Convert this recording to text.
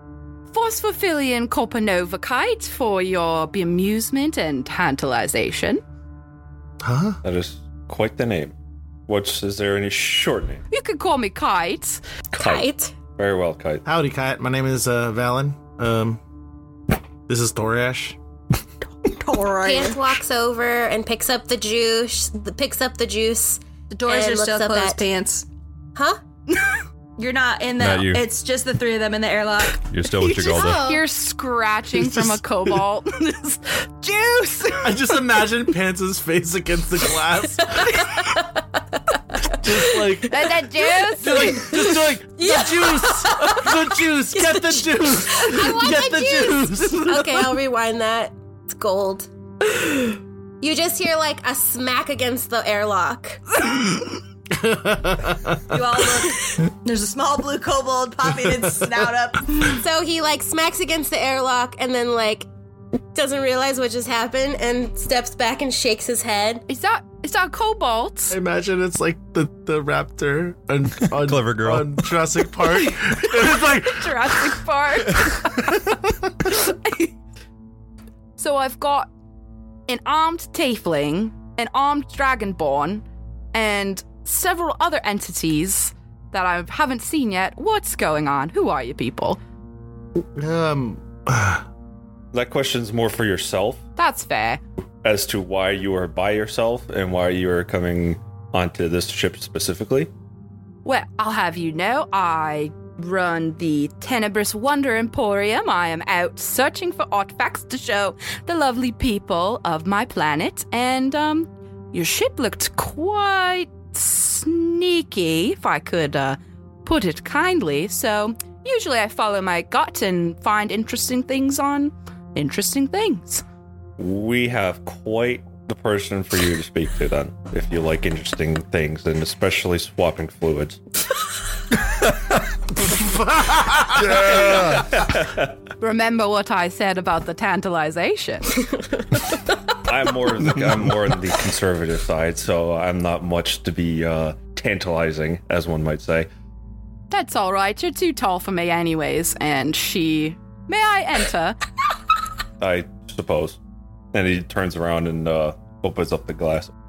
Phosphophylian Copanovacite for your bemusement and tantalization. Huh? That is quite the name. What's is there any short name? You could call me Kite. Kite. Very well, kite. Howdy, Kite. My name is uh, Valen. Um, this is Thorash. Pants walks over and picks up the juice. The, picks up the juice. The doors and are still looks up closed, at- pants. Huh? You're not in the. Not you. It's just the three of them in the airlock. You're still with Oh. Jagalda. You're scratching He's from a just- cobalt. Juice! I just imagine Pants' face against the glass. just like. Is that juice? Just like, just like the juice, the juice, get the juice, get the, juice. Okay, I'll rewind that. It's gold. You just hear like a smack against the airlock. You all look. There's a small blue kobold popping its snout up. So he like smacks against the airlock and then like doesn't realize what just happened and steps back and shakes his head. Is that is that cobalt? I imagine it's like the, the raptor on, on Clever girl. on Jurassic Park. it's like Jurassic Park. so I've got an armed tiefling, an armed dragonborn, and several other entities that I haven't seen yet. What's going on? Who are you people? um, That question's more for yourself That's fair. as to why you are by yourself and why you are coming onto this ship specifically. Well, I'll have you know, I run the Tenebrous Wonder Emporium. I am out searching for artifacts to show the lovely people of my planet, and um, your ship looked quite sneaky, if I could uh, put it kindly. So usually I follow my gut and find interesting things on interesting things. We have quite the person for you to speak to then, if you like interesting things and especially swapping fluids. Remember what I said about the tantalization. I'm more of the, I'm more on the conservative side, so I'm not much to be uh, tantalizing, as one might say. That's all right. You're too tall for me, anyways. And she. May I enter? I suppose. And he turns around and uh, opens up the glass.